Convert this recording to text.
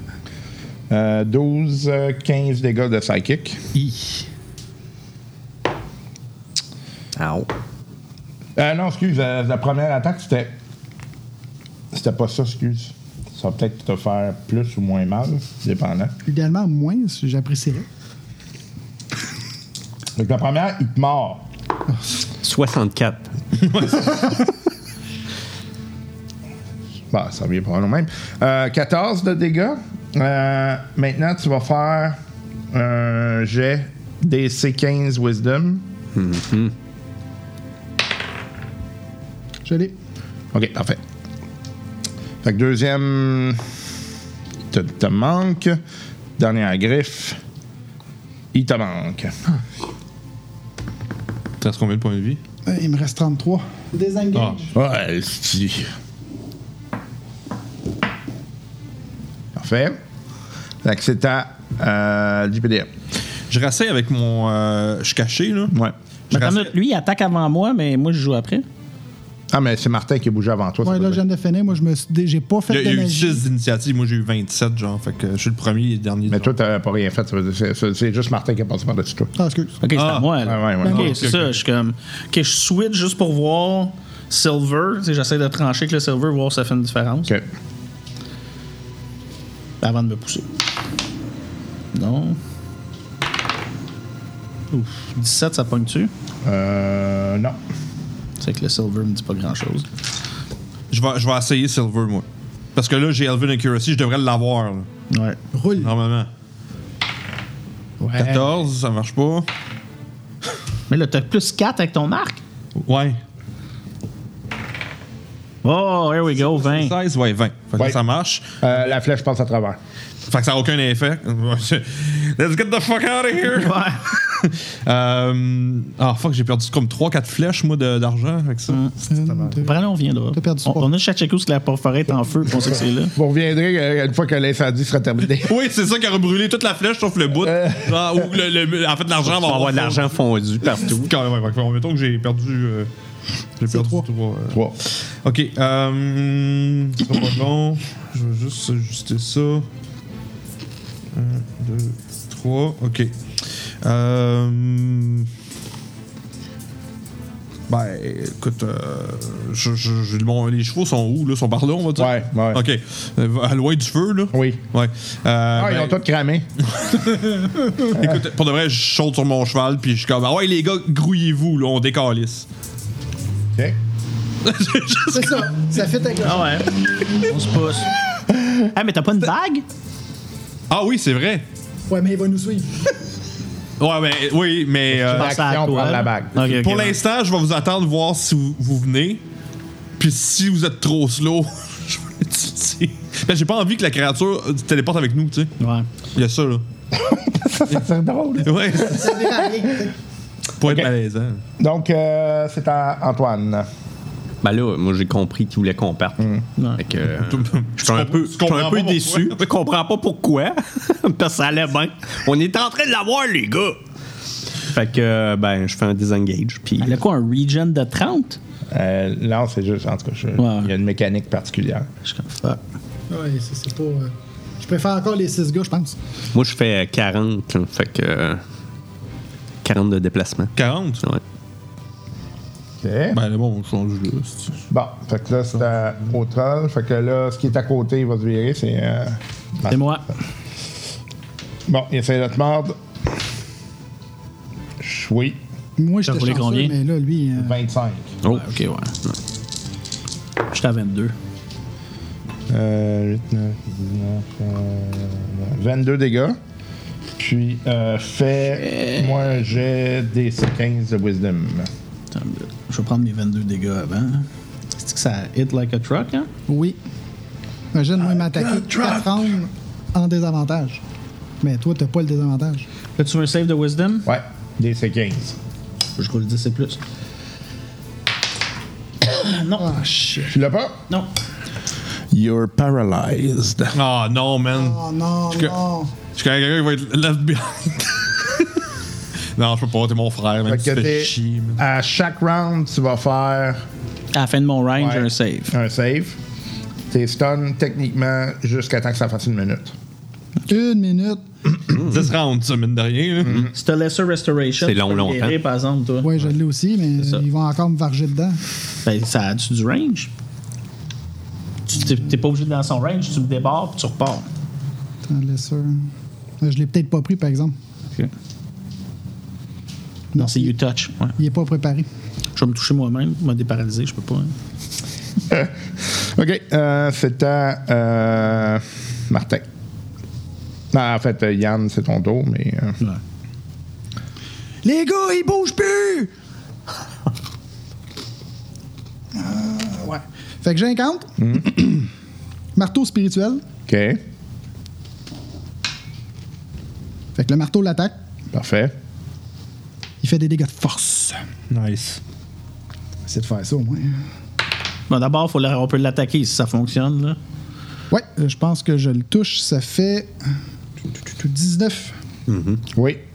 Euh, 12, euh, 15 dégâts de psychic. Au. Euh, non, excuse, euh, la première attaque, c'était. C'était pas ça, excuse. Ça va peut-être te faire plus ou moins mal, dépendant. Idéalement, moins, j'apprécierais. Donc, la première, il te mord. 64. Bah, ça revient probablement au même. Euh, 14 de dégâts. Euh, maintenant, tu vas faire un jet DC 15 Wisdom. Je l'ai. OK, parfait. Fait que deuxième, il te, te manque. Dernière griffe, il te manque. Ça se combien de points de vie? Euh, Il me reste 33. Ah, Désengage. Ouais, si. Parfait. Fait que c'est à euh, l'IPDM. je rassais avec mon. euh, je suis caché, là. Ouais. Mais attends Je une rassais- minute, lui, il attaque avant moi, mais moi, je joue après. Ah, mais c'est Martin qui a bougé avant toi. ça Ouais, peut là, être. je viens de finir. Moi, je me suis. dé- J'ai pas Il y fait a, il y a de eu magie. 6 initiatives, moi j'ai eu 27, genre. Fait que je suis le premier et le dernier. mais disons. toi, t'avais pas rien fait. ça veut dire- c'est- C'est c'est juste Martin qui a passé par-dessus toi. Ah, excuse. Ok, c'est Ah. à moi. Là. Ouais, ouais, ouais. Ok, Ah, c'est ok, ça. ok. Je suis comme. Ok, je switch juste pour voir Silver. Tu sais, J'essaie de trancher avec le Silver, voir si ça fait une différence. OK. Avant de me pousser. Non. Ouf. 17, ça pogne-tu? Euh, non. C'est que le Silver me dit pas grand-chose. Je vais, je vais essayer Silver, moi. Parce que là, j'ai Elven Accuracy, je devrais l'avoir, là, Ouais. Roule. normalement. Eh, 14, ça marche pas. Mais là, t'as plus 4 avec ton arc. Ouais. Oh, here we go, 20. 16, ouais, 20. Fait que là, Ouais. ça marche. Euh, la flèche passe à travers. Fait que ça n'a aucun effet. Let's get the fuck out of here! Euh, ah, fuck, j'ai perdu comme 3-4 flèches, moi, de- d'argent avec ça. Mm. Une, deux. Après, là, on vient là. T'as perdu on, sport. on a chaque où que la forêt est en feu, puis on sait que c'est là. Vous reviendrez euh, une fois que l'incendie sera terminé. Oui, c'est ça qui aurait brûlé toute la flèche sauf le bout. Genre, où le- le- en fait, l'argent On va va Euh. avoir de fond- l'argent fondu partout. Quand même, ouais, fait que mettons que j'ai perdu. euh, j'ai perdu trois. 3. Trois. Ok, euh. C'est pas long. Je vais juste ajuster ça. 1, 2, 3. Ok. Euh. Ben, écoute, euh, je, je- je- bon, les chevaux sont où, là? Ils sont par là, on va dire? Ouais, ouais. OK. Euh, à loin du feu, là? Oui. Ouais. Euh, Ah, ils ben, ont tout cramé. Écoute, pour de vrai, je saute sur mon cheval, puis je suis comme, ah ouais, les gars, grouillez-vous, là, on décalisse. OK. C'est ça. Ça fait ta gueule. Ah ouais. on se pousse. Ah, mais t'as pas une bague? Ah oui, c'est vrai. Ouais, mais il va nous suivre. Ouais, mais oui, mais euh, Pensez à l'action, toi, prendre là. la bague. Ok, ok, pour ouais. l'instant, je vais vous attendre voir si vous, vous venez. Puis si vous êtes trop slow, je vais l'utiliser. Ben, j'ai pas envie que la créature euh, téléporte avec nous, tu sais. Ouais. Il y a ça, là. C'est drôle. hein. Ouais. Pour être malaisant. Donc, euh, c'est à Antoine. Ben là, moi, j'ai compris qu'il voulait qu'on parte. Hum, Fait que, euh, je suis un peu, Tu je suis comprends un peu pas pourquoi. déçu. Je comprends pas pourquoi. Parce que ça allait bien. On est en train de l'avoir, les gars. Fait que, euh, ben, je fais un disengage. Puis, Elle a quoi, un regen de 30? Euh, non, c'est juste, en tout cas, je- il Ouais. y a une mécanique particulière. Je suis comme fuck. Ouais, c'est- c'est pas. euh, Je préfère encore les 6 gars, je pense. moi, je fais 40. hein, Fait que. euh, 40 de déplacement. 40? Ouais. OK. Ben, là, bon, on change là. c'est- Bon, fait que là, c'est à Autrel. Fait que là, ce qui est à côté, il va se virer, c'est... euh, C'est moi. Bon, il essaie de te mordre. Choui. Moi, je T'as roulé combien? Mais là, lui. euh, 25. Oh, Ok, ouais. J'étais à 22. Euh, 8, 9, 19, euh, 22 dégâts. Puis, euh, fais... Moi, j'ai des 15 de Wisdom. Attends une minute. Je vais prendre mes 22 dégâts avant. cest que ça hit like a truck, hein? Oui. Imagine, moi, il m'a attaqué 4 rounds en désavantage. Mais toi, t'as pas le désavantage. Fais-tu un save de wisdom? Ouais, des 15. Je roule 10 et plus. non. Ah, shit. Tu l'as pas? Non. You're paralyzed. Ah non, man. Oh non, Je- non. Je connais quelqu'un qui va être left behind. non, je peux pas, t'es mon frère, man. Fait Tu que te fais t'es- chier, man. à chaque round, tu vas faire À la fin de mon range, j'ai Ouais. un save. un save. T'es stun techniquement jusqu'à temps que ça fasse une minute. Une minute. 10 rounds, ça, mine de rien. là. C'est un Lesser Restoration. C'est tu long, peux longtemps. guérir, par exemple, toi. Ouais, je l'ai aussi, mais ça. ils vont encore me varger dedans. Ben, ça a-tu du range? Tu t'es- T'es pas obligé de dans son range, tu le débarres puis tu repars. Attends, laisse ça. Euh, Je l'ai peut-être pas pris, par exemple. Non, c'est You Touch. Ouais. Il est pas préparé. Je vais me toucher moi-même, me déparalyser, je peux pas. hein. OK. euh, c'est à euh, Martin. Non, en fait, euh, Yann, c'est ton dos, mais. euh, Les gars, ils bougent plus! Euh, ouais. Fait que j'ai un count. Mm. marteau spirituel. OK. Fait que le marteau l'attaque. Parfait. Il fait des dégâts de force. Nice. C'est de faire ça au moins. Bon, d'abord, faut la- on peut l'attaquer si ça fonctionne. Là. Ouais, euh, je pense que je le touche. Ça fait euh, 19. Oui.